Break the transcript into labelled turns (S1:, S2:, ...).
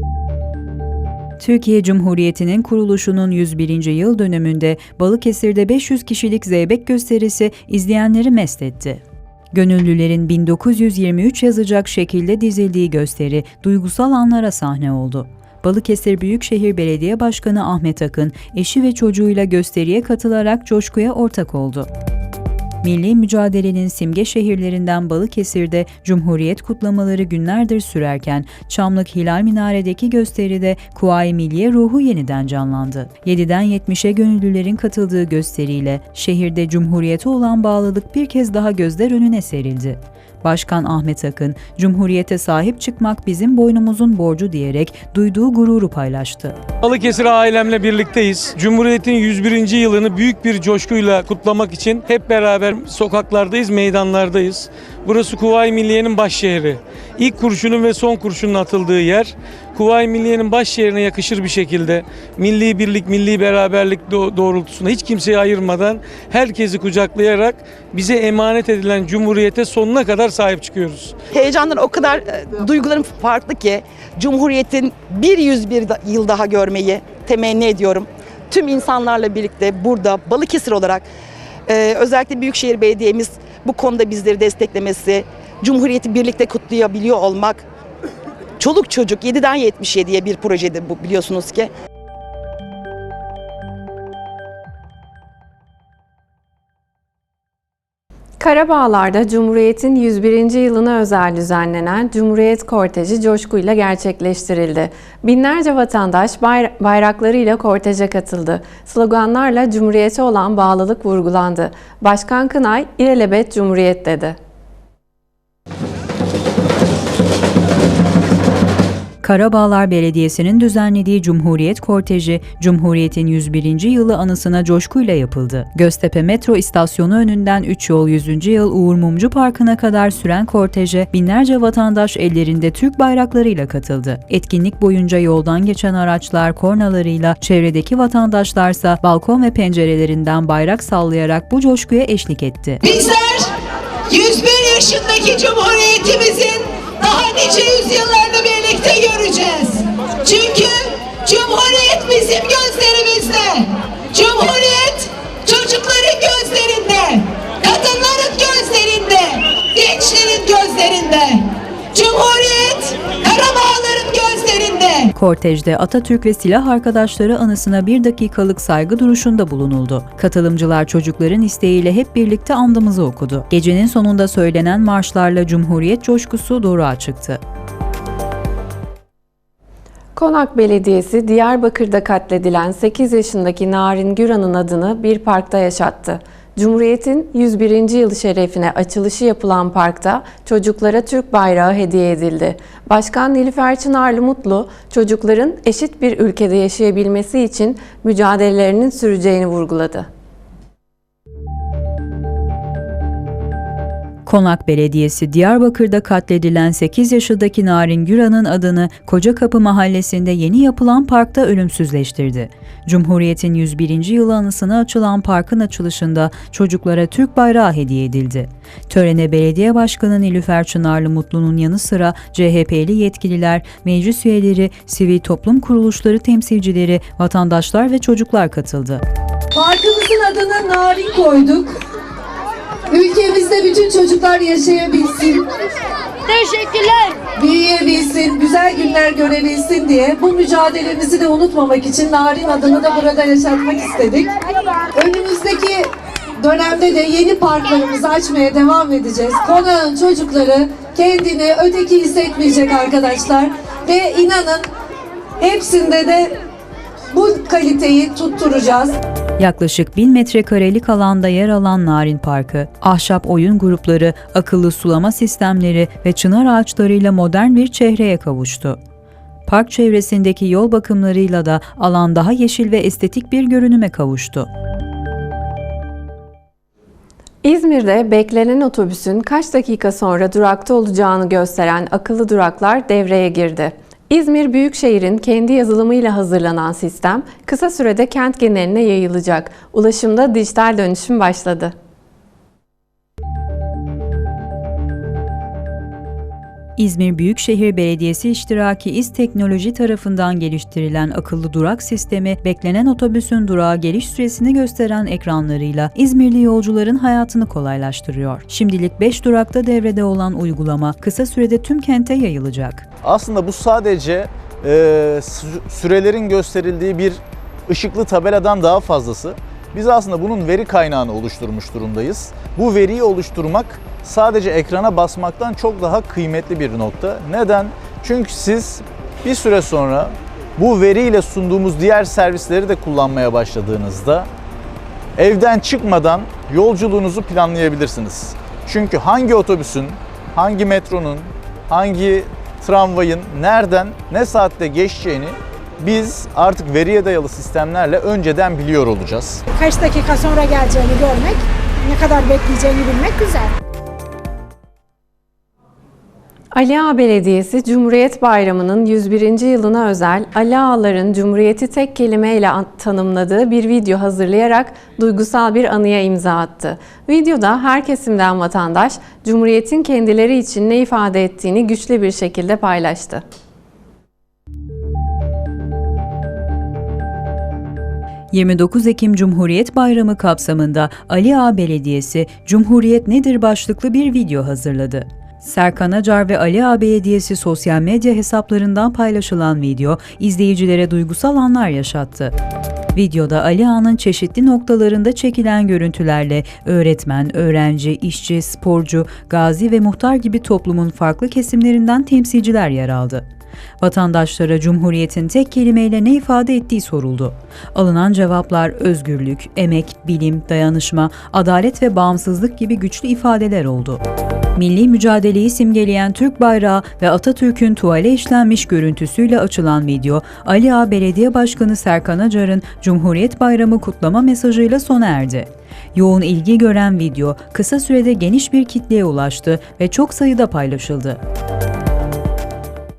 S1: Türkiye Cumhuriyeti'nin kuruluşunun 101. yıl dönümünde Balıkesir'de 500 kişilik zeybek gösterisi izleyenleri mest etti. Gönüllülerin 1923 yazacak şekilde dizildiği gösteri duygusal anlara sahne oldu. Balıkesir Büyükşehir Belediye Başkanı Ahmet Akın, eşi ve çocuğuyla gösteriye katılarak coşkuya ortak oldu. Milli mücadelenin simge şehirlerinden Balıkesir'de Cumhuriyet kutlamaları günlerdir sürerken Çamlık Hilal Minare'deki gösteride Kuvayi Milliye ruhu yeniden canlandı. 7'den 70'e gönüllülerin katıldığı gösteriyle şehirde Cumhuriyete olan bağlılık bir kez daha gözler önüne serildi. Başkan Ahmet Akın, Cumhuriyete sahip çıkmak bizim boynumuzun borcu diyerek duyduğu gururu paylaştı.
S2: Balıkesir ailemle birlikteyiz. Cumhuriyet'in 101. yılını büyük bir coşkuyla kutlamak için hep beraber sokaklardayız, meydanlardayız. Burası Kuvayi Milliye'nin baş şehri. İlk kurşunun ve son kurşunun atıldığı yer. Kuvayi Milliye'nin baş şehrine yakışır bir şekilde milli birlik, milli beraberlik do- doğrultusunda hiç kimseyi ayırmadan herkesi kucaklayarak bize emanet edilen Cumhuriyete sonuna kadar sahip çıkıyoruz.
S3: Heyecanlar o kadar e, duygularım farklı ki Cumhuriyet'in bir yüz bir da- yıl daha görmeyi temenni ediyorum. Tüm insanlarla birlikte burada Balıkesir olarak e, özellikle Büyükşehir Belediye'miz bu konuda bizleri desteklemesi, Cumhuriyeti birlikte kutlayabiliyor olmak Çoluk çocuk 7'den 77'ye bir projedir bu biliyorsunuz ki.
S4: Karabağlar'da Cumhuriyet'in 101. yılına özel düzenlenen Cumhuriyet Korteji coşkuyla gerçekleştirildi. Binlerce vatandaş bayra- bayraklarıyla korteje katıldı. Sloganlarla Cumhuriyete olan bağlılık vurgulandı. Başkan Kınay, İlelebet Cumhuriyet dedi.
S1: Karabağlar Belediyesi'nin düzenlediği Cumhuriyet Korteji, Cumhuriyet'in 101. yılı anısına coşkuyla yapıldı. Göztepe metro istasyonu önünden 3 yol 100. yıl Uğur Mumcu Parkı'na kadar süren korteje binlerce vatandaş ellerinde Türk bayraklarıyla katıldı. Etkinlik boyunca yoldan geçen araçlar kornalarıyla, çevredeki vatandaşlarsa balkon ve pencerelerinden bayrak sallayarak bu coşkuya eşlik etti.
S5: Bizler 101 yaşındaki Cumhuriyetimizin daha nice
S1: Kortejde Atatürk ve silah arkadaşları anısına bir dakikalık saygı duruşunda bulunuldu. Katılımcılar çocukların isteğiyle hep birlikte andımızı okudu. Gecenin sonunda söylenen marşlarla Cumhuriyet coşkusu doğruğa çıktı.
S4: Konak Belediyesi Diyarbakır'da katledilen 8 yaşındaki Narin Güran'ın adını bir parkta yaşattı. Cumhuriyet'in 101. yılı şerefine açılışı yapılan parkta çocuklara Türk bayrağı hediye edildi. Başkan Nilüfer Çınarlı Mutlu, çocukların eşit bir ülkede yaşayabilmesi için mücadelelerinin süreceğini vurguladı.
S1: Konak Belediyesi Diyarbakır'da katledilen 8 yaşındaki Narin Güran'ın adını Kocakapı Mahallesi'nde yeni yapılan parkta ölümsüzleştirdi. Cumhuriyet'in 101. yılı anısına açılan parkın açılışında çocuklara Türk bayrağı hediye edildi. Törene Belediye Başkanı Nilüfer Çınarlı Mutlu'nun yanı sıra CHP'li yetkililer, meclis üyeleri, sivil toplum kuruluşları temsilcileri, vatandaşlar ve çocuklar katıldı.
S6: Parkımızın adına Narin koyduk. Ülkemizde bütün çocuklar yaşayabilsin,
S7: Teşekkürler.
S6: büyüyebilsin, güzel günler görebilsin diye bu mücadelemizi de unutmamak için Narin adını da burada yaşatmak istedik. Önümüzdeki dönemde de yeni parklarımızı açmaya devam edeceğiz. Konağın çocukları kendini öteki hissetmeyecek arkadaşlar ve inanın hepsinde de bu kaliteyi tutturacağız.
S1: Yaklaşık 1000 metrekarelik alanda yer alan Narin Parkı, ahşap oyun grupları, akıllı sulama sistemleri ve çınar ağaçlarıyla modern bir çehreye kavuştu. Park çevresindeki yol bakımlarıyla da alan daha yeşil ve estetik bir görünüme kavuştu.
S4: İzmir'de beklenen otobüsün kaç dakika sonra durakta olacağını gösteren akıllı duraklar devreye girdi. İzmir Büyükşehir'in kendi yazılımıyla hazırlanan sistem kısa sürede kent geneline yayılacak. Ulaşımda dijital dönüşüm başladı.
S1: İzmir Büyükşehir Belediyesi iştiraki İZ Teknoloji tarafından geliştirilen akıllı durak sistemi, beklenen otobüsün durağa geliş süresini gösteren ekranlarıyla İzmirli yolcuların hayatını kolaylaştırıyor. Şimdilik 5 durakta devrede olan uygulama kısa sürede tüm kente yayılacak.
S8: Aslında bu sadece e, sü- sürelerin gösterildiği bir ışıklı tabeladan daha fazlası. Biz aslında bunun veri kaynağını oluşturmuş durumdayız. Bu veriyi oluşturmak sadece ekrana basmaktan çok daha kıymetli bir nokta. Neden? Çünkü siz bir süre sonra bu veriyle sunduğumuz diğer servisleri de kullanmaya başladığınızda evden çıkmadan yolculuğunuzu planlayabilirsiniz. Çünkü hangi otobüsün, hangi metronun, hangi tramvayın nereden, ne saatte geçeceğini biz artık veriye dayalı sistemlerle önceden biliyor olacağız.
S9: kaç dakika sonra geleceğini görmek, ne kadar bekleyeceğini bilmek güzel.
S4: Ali Ağa Belediyesi Cumhuriyet Bayramı'nın 101. yılına özel Ali Ağaların Cumhuriyeti tek kelimeyle an- tanımladığı bir video hazırlayarak duygusal bir anıya imza attı. Videoda her kesimden vatandaş Cumhuriyet'in kendileri için ne ifade ettiğini güçlü bir şekilde paylaştı.
S1: ...29 Ekim Cumhuriyet Bayramı kapsamında Ali Ağa Belediyesi Cumhuriyet Nedir başlıklı bir video hazırladı. Serkan Acar ve Ali Ağa Belediyesi sosyal medya hesaplarından paylaşılan video izleyicilere duygusal anlar yaşattı. Videoda Ali Ağa'nın çeşitli noktalarında çekilen görüntülerle öğretmen, öğrenci, işçi, sporcu, gazi ve muhtar gibi toplumun farklı kesimlerinden temsilciler yer aldı. Vatandaşlara Cumhuriyet'in tek kelimeyle ne ifade ettiği soruldu. Alınan cevaplar özgürlük, emek, bilim, dayanışma, adalet ve bağımsızlık gibi güçlü ifadeler oldu. Milli mücadeleyi simgeleyen Türk bayrağı ve Atatürk'ün tuvale işlenmiş görüntüsüyle açılan video, Ali Ağa Belediye Başkanı Serkan Acar'ın Cumhuriyet Bayramı kutlama mesajıyla sona erdi. Yoğun ilgi gören video kısa sürede geniş bir kitleye ulaştı ve çok sayıda paylaşıldı.